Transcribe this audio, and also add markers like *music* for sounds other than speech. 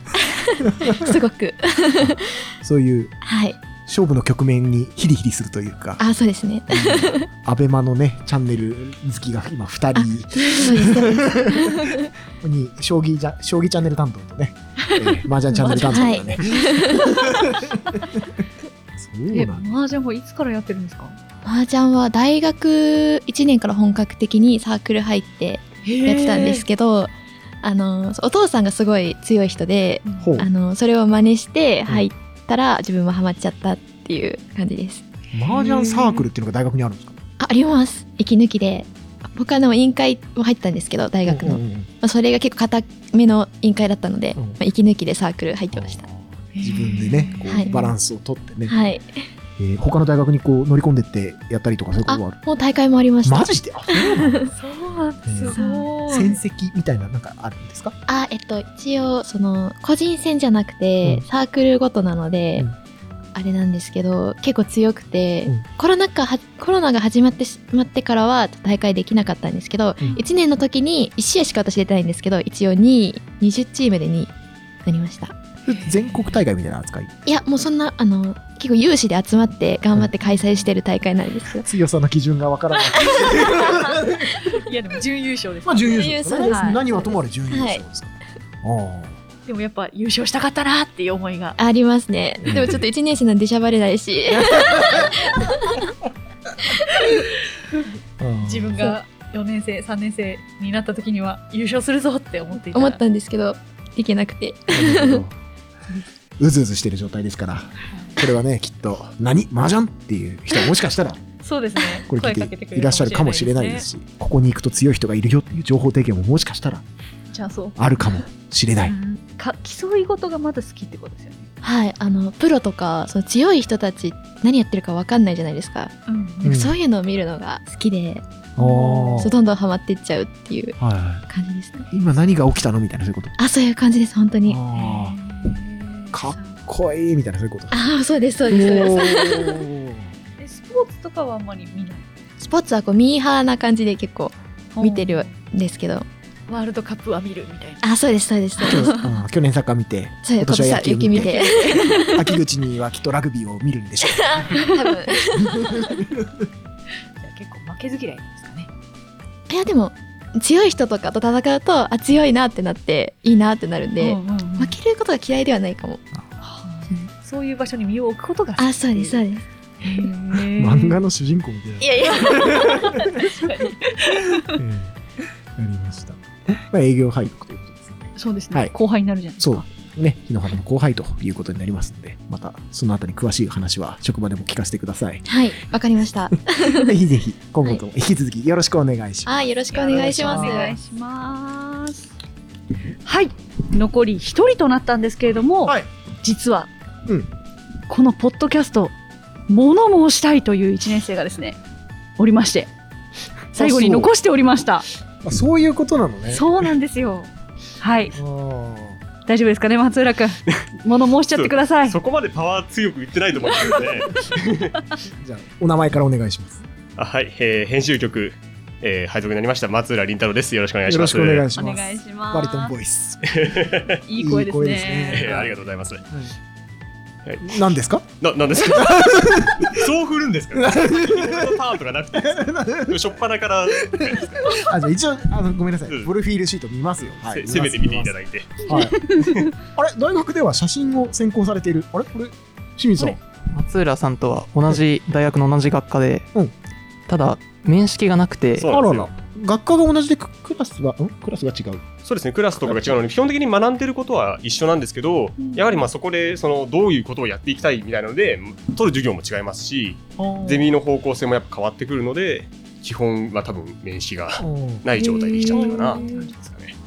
すごく。そういうはい。勝負の局面にヒリヒリするというかあ、そうです *laughs* ね。アベマのねチャンネル好きが今2人そうですそうです。に将棋じゃ将棋チャンネル担当とね、えー、麻雀チャンネル担当とね、 *laughs* そうえ、なんだ麻雀もいつからやってるんですか。麻雀は大学1年から本格的にサークル入ってやってたんですけど、あのお父さんがすごい強い人でほうあのそれを真似して入ったら自分もハマっちゃったっていう感じです。麻雀サークルっていうのが大学にあるんですかああります息抜きで他の委員会も入ったんですけど大学の、うんうんうんまあ、それが結構固めの委員会だったので、まあ、息抜きでサークル入ってました。自分でねこはういバランスをとってね、はい、えー他の大学にこう乗り込んでってやったりとかそういうことはあるもう大会もありましたマジであそうなん *laughs* だすご戦績みたいななんかあるんですかあえっと一応その個人戦じゃなくて、サークルごとなので、あれなんですけど結構強くて、コロナ禍はコロナが始まってしまってからは大会できなかったんですけど、1年の時に1試合しか私出てないんですけど一応2位20チームで2位になりました全国大会みたいな扱いいやもうそんなあの結構有志で集まって頑張って開催してる大会なんですけど、強さの基準がわからないいやでも準優勝です。まあ準優勝ですねはい何はともあれ準優勝ですかあ *laughs* でもやっぱ優勝したかったなっていう思いが。ありますねでもちょっと1年生なんでしゃばれないし自分が4年生3年生になった時には優勝するぞって思っていた思ったんですけどできなくてーうずうずしてる状態ですからこれはねきっと「何麻雀?」っていう人はもしかしたらそうですねこれ聞いていらっしゃるかもしれないですしここに行くと強い人がいるよっていう情報提供ももしかしたらじゃあそうあるかもしれないか競い事がまだ好きってことですよねはい、あのプロとかその強い人たち何やってるか分かんないじゃないですか,、うんなんかそういうのを見るのが好きで、おーそうどんどんハマっていっちゃうっていうはい感じですね今何が起きたのみたいなそういうことあそういう感じです本当にあーかっこいいみたいなそういうことあーそうですそうですそうですおーえスポーツとかはあんまり見ないスポーツはこうミーハーな感じで結構見てるんですけどワールドカップは見るみ *laughs* たいなあそうですそうですそうですあー去年サッカー見てそう今年は野球見今年は野球見てて秋口にはきっとラグビーを見るんでしょう *laughs* 多分結構負けず嫌いなんですかねいやでも強い人とかと戦うとあ強いなってなっていいなってなるんで、うんうんうん負けることが嫌いではないかもそういう場所に身を置くことがあそうですそうです漫画の主人公みたいないやいや確かになりました。まあ、営業配属ということですね。 *laughs* そうですはいね後輩になるじゃんそう。ね、日野原の後輩ということになりますので、またそのあたり詳しい話は職場でも聞かせてく *laughs* ださい。はいわかりましたぜひぜひ、今後とも引き続きよろしくお願いします。あよろしくお願いしまおす願いしますはい残り一人となったんですけれども、実は、うんこのポッドキャスト物申したいという1年生がですねおりまして最後に残しておりましたあそういうことなのね。そうなんですよはい大丈夫ですかね松浦 *laughs* 君物申しちゃってくださいそこまでパワー強く言ってないと思いますのでお名前からお願いします。あはい、えー編集局、えー配属になりました松浦凛太郎ですよろしくお願いしよろましすくお願いします。願いしますバリトンボイス。 *laughs* いい声ですねえーありがとうございます、何ですかななんですかそう振るんですから。先ほどのターンとかなくていいですから。しょっぱなから、 *laughs* あじゃあ一応あのごめんなさい、プロフィールシート見ますよ。はせせめて見ていただいて。はい、あれ大学では写真を専攻されている。あれこれ清水さん。松浦さんとは同じ大学の同じ学科で、ただ面識がなくてそうなんですよ学科が同じでククラスはんクラスが違う。そうですね、クラスとかが違うのに、基本的に学んでることは一緒なんですけど、やはりまあそこでそのどういうことをやっていきたいみたいなので、取る授業も違いますし、ゼミの方向性もやっぱ変わってくるので、基本は多分名刺がうんない状態できちゃったか